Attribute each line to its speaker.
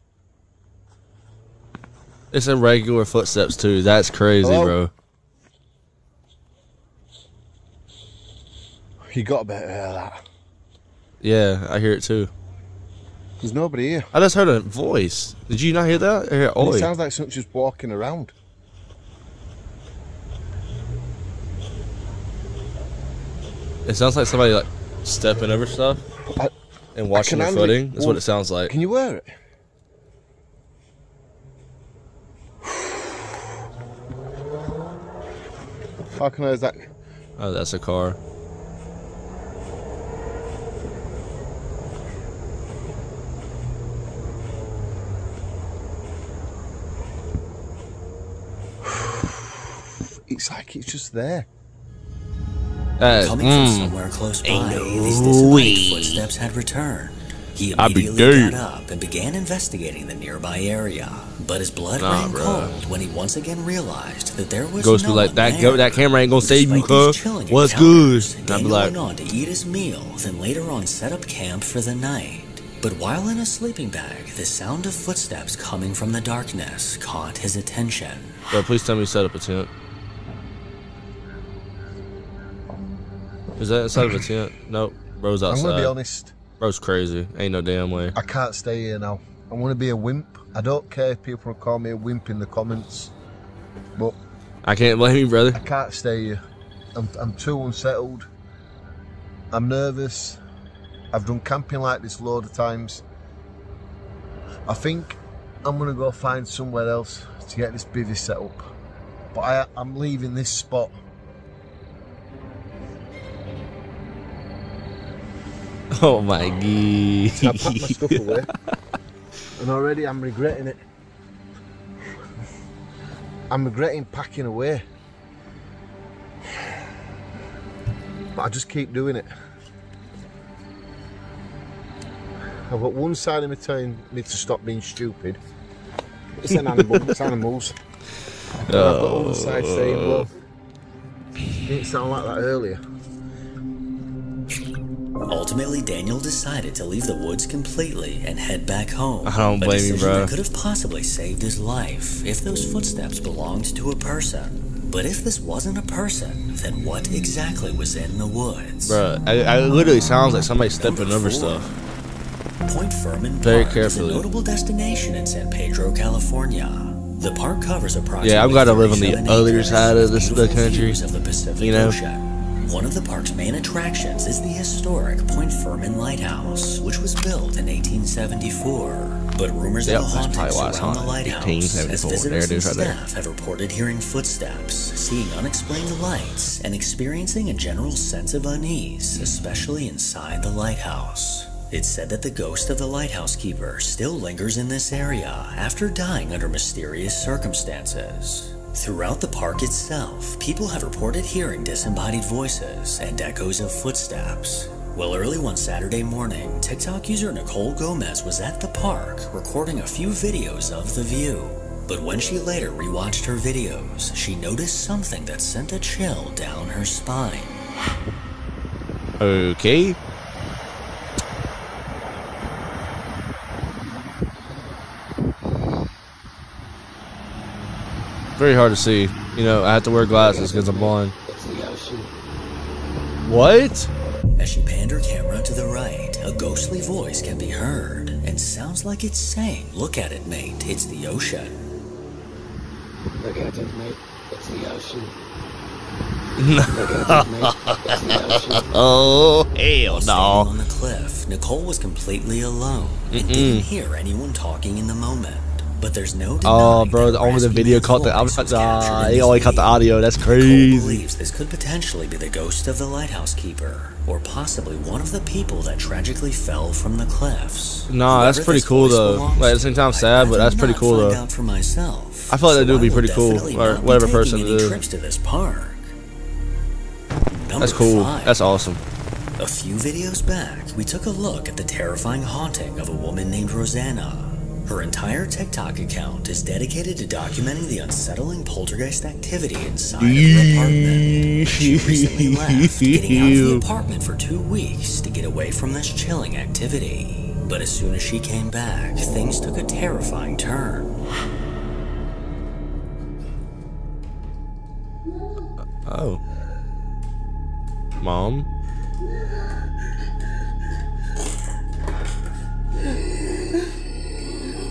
Speaker 1: It's a regular footsteps too. That's crazy,
Speaker 2: Hello?
Speaker 1: bro.
Speaker 2: You got a bit of that.
Speaker 1: Yeah, I hear it too.
Speaker 2: There's nobody here.
Speaker 1: I just heard a voice. Did you not hear that? I hear,
Speaker 2: It sounds like something just walking around.
Speaker 1: It sounds like somebody like stepping over stuff
Speaker 2: I-
Speaker 1: and their
Speaker 2: only-
Speaker 1: footing. That's what it sounds like.
Speaker 2: Can you wear it? How can I? Is that?
Speaker 1: Oh, that's a car.
Speaker 2: It's like it's just there.
Speaker 1: Uh,
Speaker 3: Coming
Speaker 1: mm.
Speaker 3: from somewhere close by, these disembodied footsteps had returned. He immediately got up and began investigating the nearby area. But his blood
Speaker 1: Nah,
Speaker 3: ran
Speaker 1: bruh.
Speaker 3: cold when he once again realized that there was
Speaker 1: Ghost
Speaker 3: no
Speaker 1: like that. Go, that camera ain't gonna save you,
Speaker 3: Despite
Speaker 1: cuz. What's good? I'd be like,
Speaker 3: went on to eat his meal, then later on set up camp for the night. But while in a sleeping bag, the sound of footsteps coming from the darkness caught his attention.
Speaker 1: bro, please tell me you set up a tent. Is that inside of a tent? Nope. Bro's outside.
Speaker 2: I'm gonna be honest.
Speaker 1: Bro's crazy. Ain't no damn way.
Speaker 2: I can't stay here now. I want to be a wimp. I don't care if people call me a wimp in the comments, but
Speaker 1: I can't blame you, brother.
Speaker 2: I can't stay here. I'm, I'm too unsettled. I'm nervous. I've done camping like this a load of times. I think I'm gonna go find somewhere else to get this bivvy set up. But I, I'm leaving this spot.
Speaker 1: Oh my
Speaker 2: I packed my
Speaker 1: god.
Speaker 2: stuff away, and already I'm regretting it. I'm regretting packing away, but I just keep doing it. I've got one side of me telling me to stop being stupid. It's an animal. it's animals. And I've got the other side saying, "Well, didn't sound like that earlier."
Speaker 3: Ultimately, Daniel decided to leave the woods completely and head back home.
Speaker 1: I don't blame you, bro.
Speaker 3: That could have possibly saved his life if those footsteps belonged to a person. But if this wasn't a person, then what exactly was in the woods?
Speaker 1: Bro, I, I literally sounds like somebody
Speaker 3: Number
Speaker 1: stepping over
Speaker 3: four.
Speaker 1: stuff.
Speaker 3: Point Fermin
Speaker 1: Very
Speaker 3: Park
Speaker 1: carefully.
Speaker 3: is a notable destination in San Pedro, California. The park covers approximately
Speaker 1: Yeah, I'm glad to live on the other side of this- the country,
Speaker 3: Of the Pacific
Speaker 1: you know?
Speaker 3: Ocean. One of the park's main attractions is the historic Point Fermin Lighthouse, which was built in 1874. But rumors
Speaker 1: Yep,
Speaker 3: of a haunting surround the lighthouse, as visitors
Speaker 1: it is
Speaker 3: and staff have reported hearing footsteps, seeing unexplained lights, and experiencing a general sense of unease, especially inside the lighthouse. It's said that the ghost of the lighthouse keeper still lingers in this area after dying under mysterious circumstances. Throughout the park itself, people have reported hearing disembodied voices and echoes of footsteps. Well, early one Saturday morning, TikTok user Nicole Gomez was at the park recording a few videos of the view. But when she later rewatched her videos, she noticed something that sent a chill down her spine.
Speaker 1: Okay. Very hard to see. You know, I have to wear glasses because I'm blind. What?
Speaker 3: As she panned her camera to the right, a ghostly voice can be heard and sounds like it's saying, Look at it, mate, it's the ocean.
Speaker 4: Look at it, mate. It's the ocean. Look at it, mate. It's the ocean.
Speaker 1: Oh, hell
Speaker 3: Standing
Speaker 1: no.
Speaker 3: on the cliff, Nicole was completely alone and didn't hear anyone talking in the moment. But there's no
Speaker 1: Oh, bro, only the video caught the. I was,
Speaker 3: was
Speaker 1: uh, he only caught the audio. That's crazy.
Speaker 3: believes this could potentially be the ghost of the lighthouse keeper, or possibly one of the people that tragically fell from the cliffs.
Speaker 1: Nah, that's pretty cool, though. Like, at the same time, sad, but that's pretty cool, though.
Speaker 3: out for myself.
Speaker 1: I feel like that dude would be pretty cool, or whatever person it is.
Speaker 3: trips to this park. Number
Speaker 1: That's cool.
Speaker 3: five.
Speaker 1: That's awesome.
Speaker 3: A few videos back, we took a look at the terrifying haunting of a woman named Rosanna. Her entire TikTok account is dedicated to documenting the unsettling poltergeist activity inside her apartment. She recently left, getting out of the apartment for two weeks to get away from this chilling activity. But as soon as she came back, things took a terrifying turn.
Speaker 1: Oh. Mom?